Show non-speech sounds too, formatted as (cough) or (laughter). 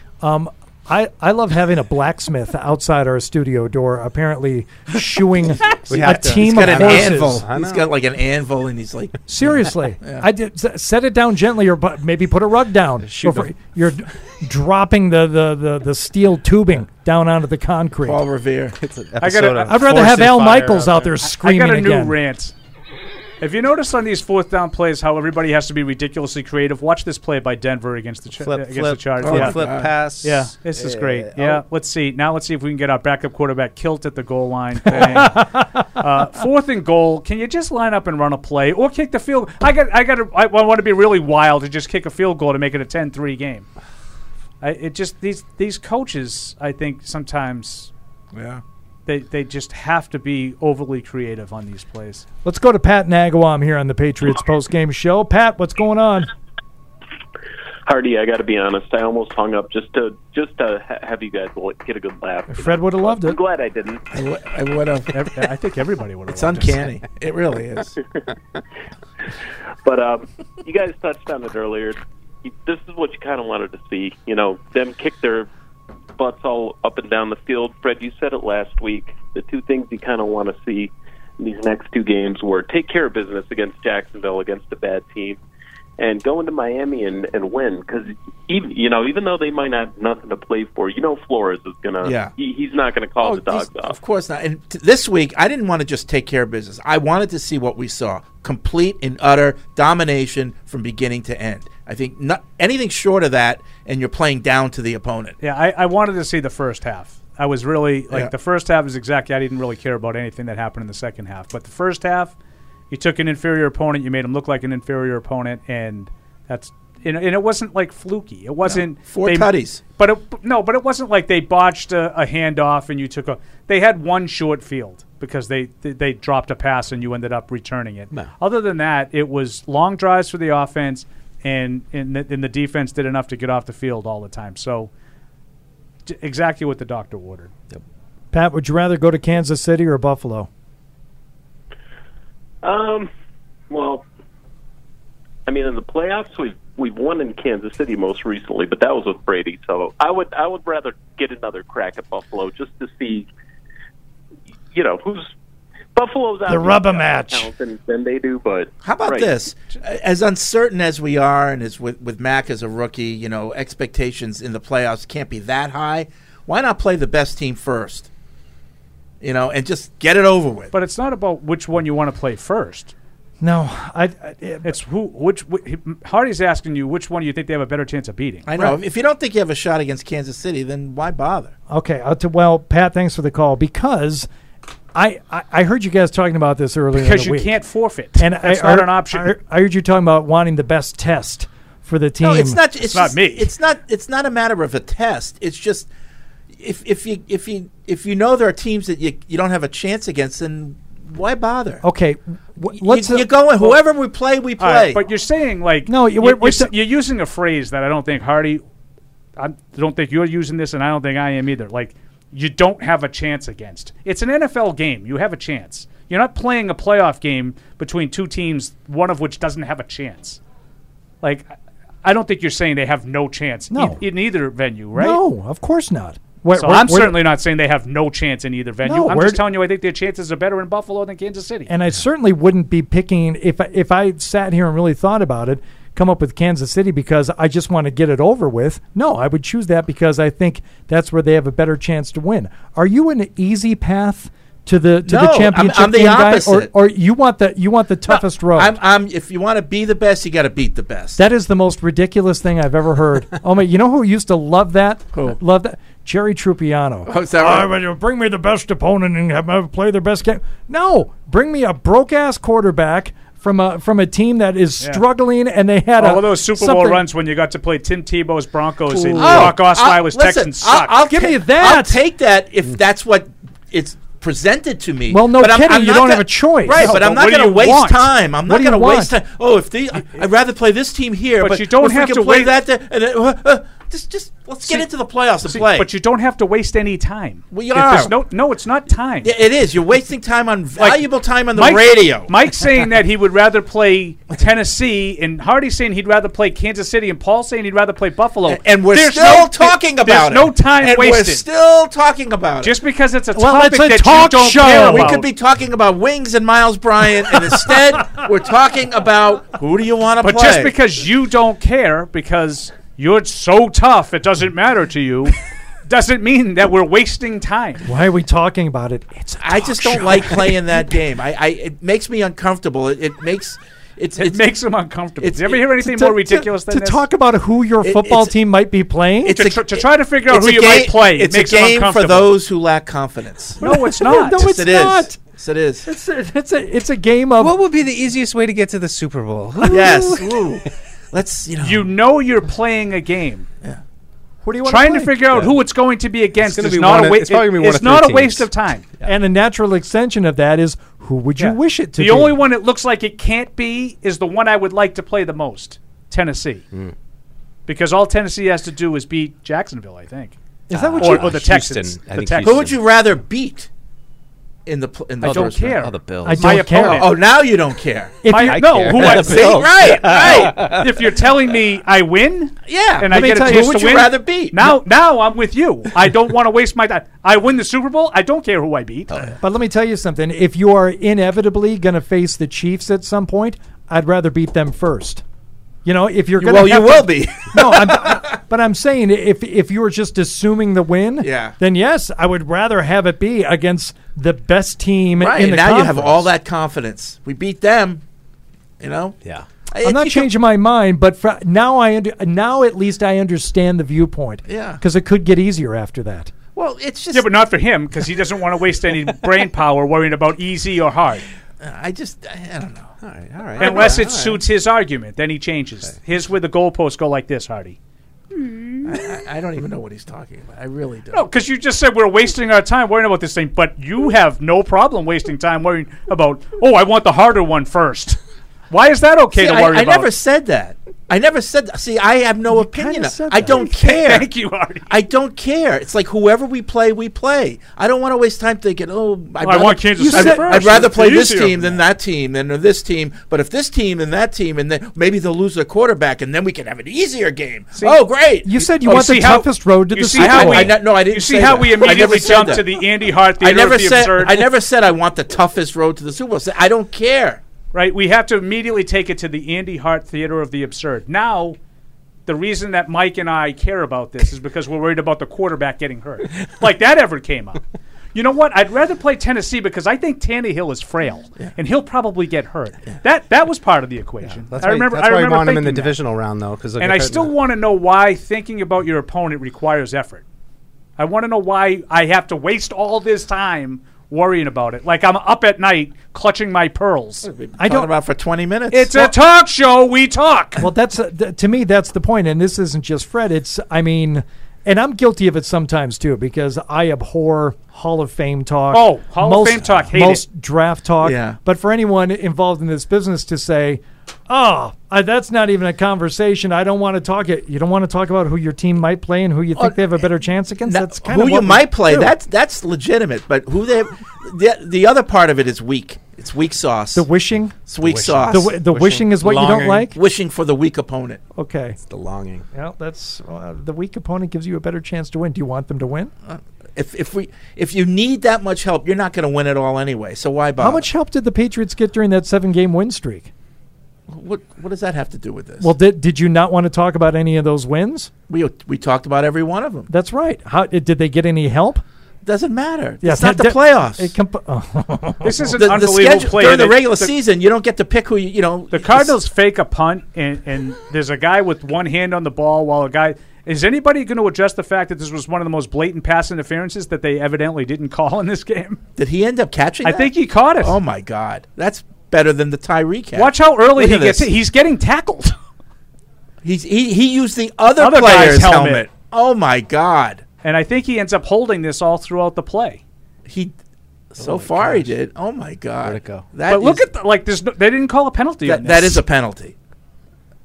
Um, I, I love having a blacksmith outside our studio door, apparently shoeing (laughs) We a have to- team he's got of an horses. anvil. He's got like an anvil, and he's like, (laughs) Seriously, (laughs) Yeah. I did s- set it down gently, or bu- maybe put a rug down. Shoot before- him. (laughs) you're d- dropping the, the, the, the steel tubing down onto the concrete. Paul Revere. I gotta, I'd rather have Al Michaels out there screaming I got a new again. rant. Have you noticed on these fourth down plays how everybody has to be ridiculously creative? Watch this play by Denver against the Ch- Flip, against the flip, Chargers. flip, yeah. flip, pass. Yeah, this is great. Uh, yeah, oh. let's see. Now let's see if we can get our backup quarterback kilt at the goal line. (laughs) Thing. uh, fourth and goal. Can you just line up and run a play or kick the field? I got. I got. To, I, want to be really wild and just kick a field goal to make it a 10-3 game. I, it just these these coaches. I think sometimes. Yeah. They, they just have to be overly creative on these plays. Let's go to Pat Nagawam here on the Patriots postgame show. Pat, what's going on? Hardy, I got to be honest. I almost hung up just to just to ha- have you guys l- get a good laugh. Fred would have loved I'm it. glad I didn't. I, w- I would have. I think everybody would have. It's uncanny. It really is. (laughs) But um, you guys touched on it earlier. You- This is what you kind of wanted to see. You know, them kick their butts all up and down the field. Fred, you said it last week. The two things you kind of want to see in these next two games were take care of business against Jacksonville, against a bad team, and go into Miami and, and win. Because even you know, even though they might not have nothing to play for, you know, Flores is gonna. Yeah. Oh, He, he's not gonna call the dogs off. Of course not. And t- this week, I didn't want to just take care of business. I wanted to see what we saw complete and utter domination from beginning to end. I think not, anything short of that, and you're playing down to the opponent. Yeah, I, I wanted to see the first half. I was really like Yeah. the first half is exactly. I didn't really care about anything that happened in the second half, but the first half, you took an inferior opponent, you made him look like an inferior opponent, and that's and, and it wasn't like fluky. It wasn't Four they- tutties. but it, no, but it wasn't like they botched a, a handoff and you took a. They had one short field because they they, they dropped a pass and you ended up returning it. Other than that, it was long drives for the offense, and and the, and the defense did enough to get off the field all the time. So j- exactly what the doctor ordered. Pat, would you rather go to Kansas City or Buffalo? Um, well, I mean, in the playoffs, we've we've won in Kansas City most recently, but that was with Brady. So I would I would rather get another crack at Buffalo just to see, you know, who's Buffalo's out The rubber match. than, than they do. But How about this? As uncertain as we are, and as with, with Mac as a rookie, you know, expectations in the playoffs can't be that high. Why not play the best team first? You know, and just get it over with. But it's not about which one you want to play first. No, I. I it's who which wh- Hardy's asking you which one do you think they have a better chance of beating. I know. If you don't think you have a shot against Kansas City, then why bother? Okay. I'll t- well, Pat, thanks for the call because I, I, I heard you guys talking about this earlier. in because the you week. can't forfeit. And That's I, not I- an option. I, I heard you talking about wanting the best test for the team. No, it's not. It's, just- It's not. It's not a matter of a test. It's just if if you if you if you know there are teams that you you don't have a chance against, then why bother? Okay, wh- let's. you go and whoever we play, we All play. right, but you're saying like No, you- you, we're- are we're sa- you're using a phrase that I don't think Hardy. I don't think you're using this, and I don't think I am either. Like you don't have a chance against. It's an NFL game. You have a chance. You're not playing a playoff game between two teams, one of which doesn't have a chance. Like I don't think you're saying they have no chance. No. in, in either venue, right? No, of course not. so I'm certainly not saying they have no chance in either venue. No, I'm we're- just telling you, I think their chances are better in Buffalo than Kansas City. and I certainly wouldn't be picking if I, if I sat here and really thought about it, come up with Kansas City because I just want to get it over with. No, I would choose that because I think that's where they have a better chance to win. Are you an easy path to the to No, the I'm- championship I'm the game guy? opposite. or, or you want the you want the toughest road? I'm, I'm, if you want to be the best, you got to beat the best. That is the most ridiculous thing I've (laughs) ever heard. oh my! You know who used to love that? Who love that? Jerry Trupiano. Oh, is that right? "Oh, but you bring me the best opponent and have them play their best game. No, bring me a broke ass quarterback from a from a team that is Yeah. struggling and they had All a, of those Super Bowl something- runs when you got to play Tim Tebow's Broncos and Ooh. Oh, Brock I'll- Osweiler's listen, Texans I'll- suck. I'll, give me that. I'll take that if that's what it's presented to me. Mm. Well, no But I'm- kidding, I'm you not don't gonna- have a choice. right? No, but I'm but not what do going to you waste want? time. What I'm not do you going to waste want? time. Oh, if the I- I'd rather play this team here, But but, you don't if we have can to play wait- that. there, and then, uh, uh, just just let's get into the playoffs and See, play. But you don't have to waste any time. We If are. there's No, no, it's not time. Yeah, it is. You're wasting time on valuable time on the Mike- radio. Mike's saying that he would rather (laughs) play Tennessee, and Hardy's saying he'd rather play Kansas City, and Paul's saying he'd rather play Buffalo. and we're There's still no- talking about it. there's no time and wasted. We're still talking about it. Just because it's a well, topic it's a that talk you don't show. care We about. could be talking about wings and Miles Bryant, and instead we're talking about who do you want to But play. just because you don't care, because you're so tough, it doesn't matter (laughs) to you, doesn't mean that we're wasting time. Why are we talking about it? It's a I just don't like (laughs) playing that game. I, I it makes me uncomfortable. It, it makes it's, It it's, makes them uncomfortable. it's- Did you ever hear anything to- more to- ridiculous than to this? talk about who your It- football it's- team might be playing. It's a- to try to figure out it's who a you might game- play. It It's makes a them game for uncomfortable. those who lack confidence. No, (laughs) it's not. no, it's Yes, it is. not. Yes, it is. It's a, it's a it's a game of What would be the easiest way to get to the Super (laughs) Bowl? Yes. Ooh. Let's you know. You know you're playing a game. Yeah. What do you wanna Trying to play? figure out Yeah. who it's going to be against gonna is be not one a of- wa- it's probably gonna be one it's of three not a teams. waste of time. And a natural extension of that is who would you Yeah. wish it to the be? only one it looks like it can't be is the one I would like to play the most, Tennessee. Hmm. Because all Tennessee has to do is beat Jacksonville, I think. Is that what or, you- or the Houston. Texans? I The think Texans. Who would you rather beat in the pl- in the uh, I don't first care. round? Oh, the Bills. I don't care. Oh, now you don't care. (laughs) If My- you- I no, care. who I- (laughs) see? The Bills. (laughs) Right, right. if you're telling me I win, Yeah, and let I me get a tell you, chance who to would you win, rather beat? Now, now I'm with you. I don't want to waste my time. I win the Super Bowl. I don't care who I beat. But let me tell you something. If you are inevitably going to face the Chiefs at some point, I'd rather beat them first. You know, if you're You- going well, you will be. (laughs) no, I'm, but I'm saying if if you were just assuming the win, Yeah. then yes, I would rather have it be against the best team Right, in (laughs) and the now you have conference. all that confidence. We beat them. You know. Yeah. I'm not changing my mind, but fr now I under, now at least I understand the viewpoint. Yeah. because it could get easier after that. Well, it's just yeah, but not for him because he doesn't want to waste (laughs) any brain power worrying about easy or hard. I just I don't know. All right, all right. Unless all it suits his argument, then he changes. Here's where the goalposts go like this, Hardy. right. I, I don't even know what he's talking about. I really don't. No, because you just said we're wasting our time worrying about this thing, but you have no problem wasting time worrying about. Oh, I want the harder one first. Why is that okay See, to I- worry I, about? never said that. I never said. That. See, I have no opinion. kinda of- said I that. don't care. (laughs) Thank you, Artie. I don't care. It's like whoever we play, we play. I don't want to waste time thinking. Oh, I'd I want Kansas I'd- City I'd, first. rather It's play this easier. team than that team than this team. But if this team and that team, and then maybe they'll lose their quarterback, and then we can have an easier game. oh, great! You said you Oh, want the see how- toughest road to you the see Super how Bowl. we- I ne- no, I didn't You see say how that. we I never immediately said jump that. to the Andy Hart I theater never of the said. absurd. I never said I want the toughest road to the Super Bowl. I said, I don't care. Right? We have to immediately take it to the Andy Hart Theater of the Absurd. Now, the reason that Mike and I care about this is because we're worried about the quarterback getting hurt. like that ever came up. You know what? I'd rather play Tennessee because I think Tannehill is frail and he'll probably get hurt. That that was part of the equation. That's I why, remember. that's I why remember we want him in the thinking that. divisional round, though. Cause they'll And get I hurt in still the- want to know why thinking about your opponent requires effort. I want to know why I have to waste all this time worrying about it. Like I'm up at night clutching my pearls. I don't about for twenty minutes. It's a talk show. We talk. Well, that's uh, th- to me that's the point, and this isn't just Fred. It's I mean, and I'm guilty of it sometimes too because I abhor Hall of Fame talk. Oh, Hall of Fame talk, hate most draft talk. Yeah. But for anyone involved in this business to say, oh, I, that's not even a conversation. I don't want to talk it. You don't want to talk about who your team might play and who you think they have a better chance against. that's kind Uh, who of you might play that's that's legitimate but who they the, the other part of it is weak it's weak sauce the wishing it's weak Wishing. sauce The wi- the Wishing. wishing is what you don't Longing. like? wishing for the weak opponent okay. the longing Well, that's uh, the weak opponent gives you a better chance to win. Do you want them to win? Uh, if, if we if you need that much help you're not going to win it all anyway so why bother How much help did the Patriots get during that seven-game win streak? what what does that have to do with this Well, did did you not want to talk about any of those wins? we we talked about every one of them That's right. How did they get any (laughs) help? doesn't matter Yeah, it's that- not the that- playoffs it comp- (laughs) oh. This is an the, unbelievable the schedule, play. during the They- regular the- season you don't get to pick who you, you know The Cardinals fake a punt, and, and there's a guy with one hand on the ball while a guy. Is anybody going to address the fact that this was one of the most blatant pass interferences that they evidently didn't call in this game? did he end up catching I that? think he caught it. oh my god that's better than the Tyreek catch. Watch how early Look he at gets this. it. He's getting (laughs) tackled. He's, he he used the other, Other guy's player's helmet. helmet. Oh my god! And I think he ends up holding this all throughout the play. He so far he did. Oh my god! Where'd it go? but look at the, like there's no, they didn't call a penalty. that, on that this. is a penalty.